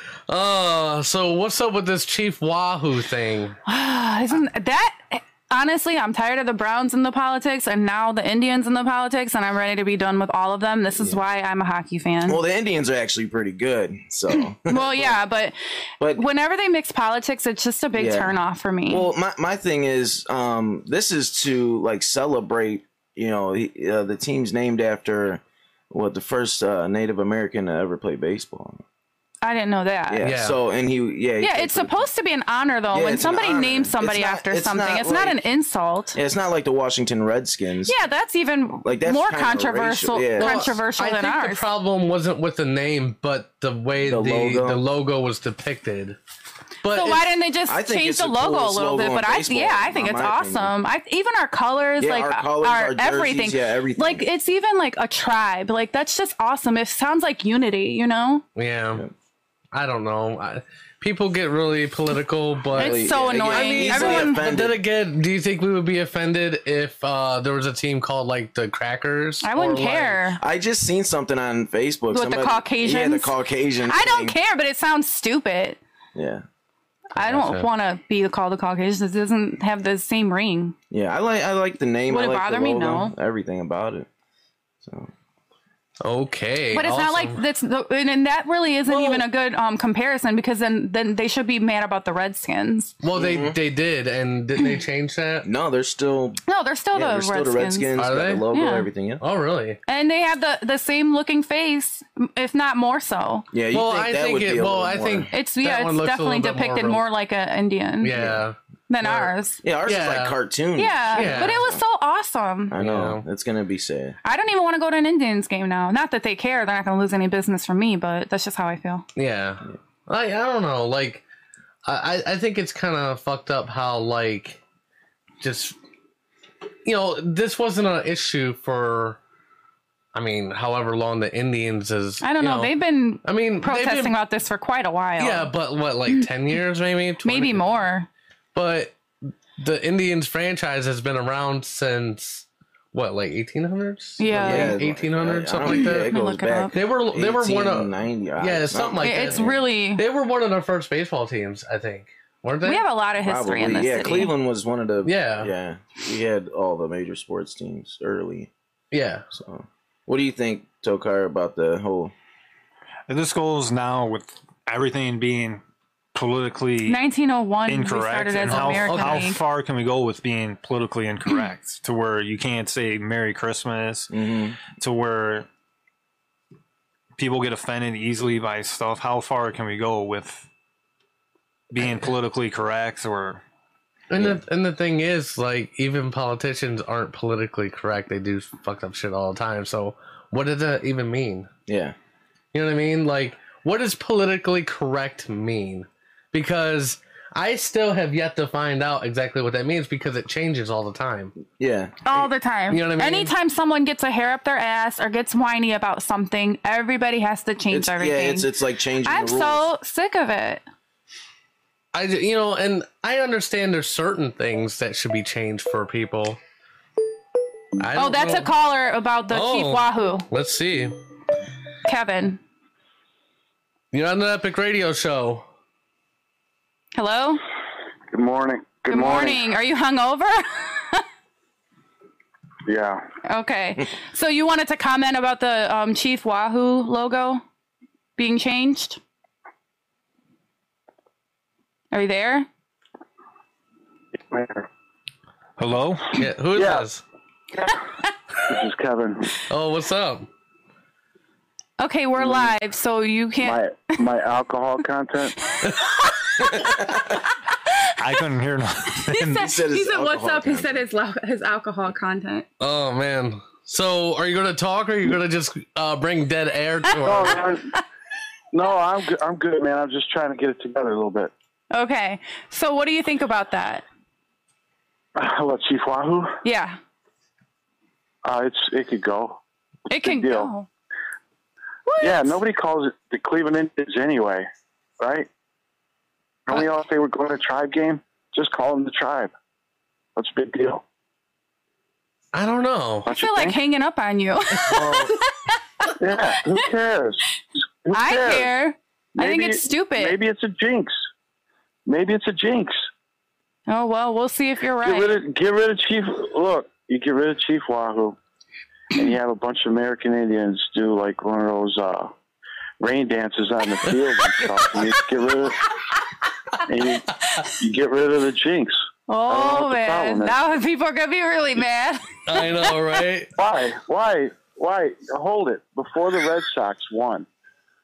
Uh, so what's up with this Chief Wahoo thing? Isn't that honestly? I'm tired of the Browns in the politics, and now the Indians in the politics, and I'm ready to be done with all of them. This is why I'm a hockey fan. Well, the Indians are actually pretty good. So well, yeah, but, whenever they mix politics, it's just a big Yeah. turnoff for me. Well, my, my thing is, um, this is to like celebrate. You know, he- uh, the team's named after what the first uh, Native American to ever play baseball. I didn't know that. Yeah. So and he, yeah, he Yeah, played it's for the- supposed to be an honor though. Yeah, when it's an somebody honor. names somebody It's not- after it's something, not it's not an like- insult. Yeah, it's not like the Washington Redskins. Yeah, that's even Like, that's more kinda controversial racial, yeah. Well, controversial I than think ours. the problem wasn't with the name, but the way the, the, logo. logo. was depicted. But so it- why didn't they just I think change it's the the logo a coolest little logo bit? in But I, baseball, yeah, I think in it's my opinion. awesome. I even our colors, Yeah, like our colors, our, our jerseys, everything. yeah, everything. Like it's even like a tribe. Like that's just awesome. It sounds like unity, you know? Yeah. I don't know. I, people get really political, but It's so Yeah, they get annoying. I mean, easily everyone. But offended. then again, do you think we would be offended if uh, there was a team called like the Crackers? I wouldn't Or, like- care. I just seen something on Facebook. With the Yeah, the Caucasians? Caucasian. I don't thing. care, but it sounds stupid. Yeah. I don't Gotcha. want to be called a Caucasian. It doesn't have the same ring. Yeah, I like I like the name. Would I it like bother the me? logo, No. Everything about it. So. Okay. But it's not like that's the, and, and that really isn't even a good um, comparison because then then they should be mad about the Redskins. Well, they Mm-hmm. they did, and didn't they change that? No, they're still No, they're still, yeah, the, they're still Redskins. the Redskins. Are got they? The logo, Yeah. everything. Yeah. Oh, really? and they have the the same looking face, m- if not more so. Yeah. You Well, think I that think would it- be a well, little I more- think- It's That yeah, one it's looks a definitely little bit more depicted real- more, like an Indian Yeah. than ours. Yeah, ours is Yeah. like cartoon. Yeah, but it was so awesome. I know. It's gonna be sad. I don't even want to go to an Indians game now. Not that they care; they're not going to lose any business from me. But that's just how I feel. Yeah. I I don't know. Like, I I I think it's kind of fucked up how like, just, you know, this wasn't an issue for. I mean, however long the Indians is. I don't you know. They've been I mean protesting about this for quite a while. Yeah, but what like ten years maybe? 20? maybe more. But the Indians franchise has been around since what like eighteen hundreds? Yeah. eighteen hundred uh, I don't- something like yeah, that. it goes Look it back up. They were they were one of 1890, I yeah don't something know. like It- that. it's really- they were one of the first baseball teams I think. Weren't they? We have a lot of history in this yeah, city. Cleveland was one of the. Yeah. Yeah. We had all the major sports teams early. Yeah. So, what do you think, Tokar, about the whole? This goes now with everything being politically 1901 we incorrect. started and as how, American how League. far can we go with being politically incorrect to where you can't say Merry Christmas, Mm-hmm. to where people get offended easily by stuff? How far can we go with being politically correct or And the and the thing is, like, even politicians aren't politically correct. They do fucked up shit all the time. So what does that even mean? Yeah. You know what I mean? Like, what does politically correct mean? Because I still have yet to find out exactly what that means because it changes all the time. Yeah. all the time. You know what I mean? Anytime someone gets a hair up their ass or gets whiny about something, everybody has to change It's, yeah, everything. it's it's like changing. I'm the rules. so sick of it. I ju- you know, and I understand there's certain things that should be changed for people. I Oh, don't that's know- a caller about the Chief Oh, Wahoo, Let's see. Kevin. You're on the Epic Radio Show. Hello. Good morning. Good, Are you hungover? Yeah. okay. so you wanted to comment about the um, Chief Wahoo logo being changed? Are you there? Hello? Yeah, who is Yeah. this? This is Kevin. Oh, what's up? Okay, we're live, so you My can't. my alcohol content. I couldn't hear nothing. he said, he said what's up? He said his, lo- his alcohol content. Oh man. So are you gonna talk or are you gonna just uh, bring dead air to No, our Oh, man. no, I'm good. I'm good, man. I'm just trying to get it together a little bit. Okay. So what do you think about that? Hello, Chief Wahoo. Yeah. Uh, it's it could go. It can Big deal. go. Yeah, nobody calls it the Cleveland Indians anyway, right? Don't Uh, we all say we're going to a tribe game? Just call them the tribe. What's a big deal? I don't know. I feel like hanging up on you. yeah, who cares? Who I cares? care. I think Maybe- it's stupid. Maybe it's a jinx. Maybe it's a jinx. Oh well, we'll see if you're Get right. rid of get rid of Chief. Look, you get rid of Chief Wahoo, and you have a bunch of American Indians do like one of those uh, rain dances on the field and stuff. And you get rid of and you, you get rid of the jinx. Oh man, problem is. now people are gonna be really mad. I know, right? Why? Why? Why? Hold it. Before the Red Sox won,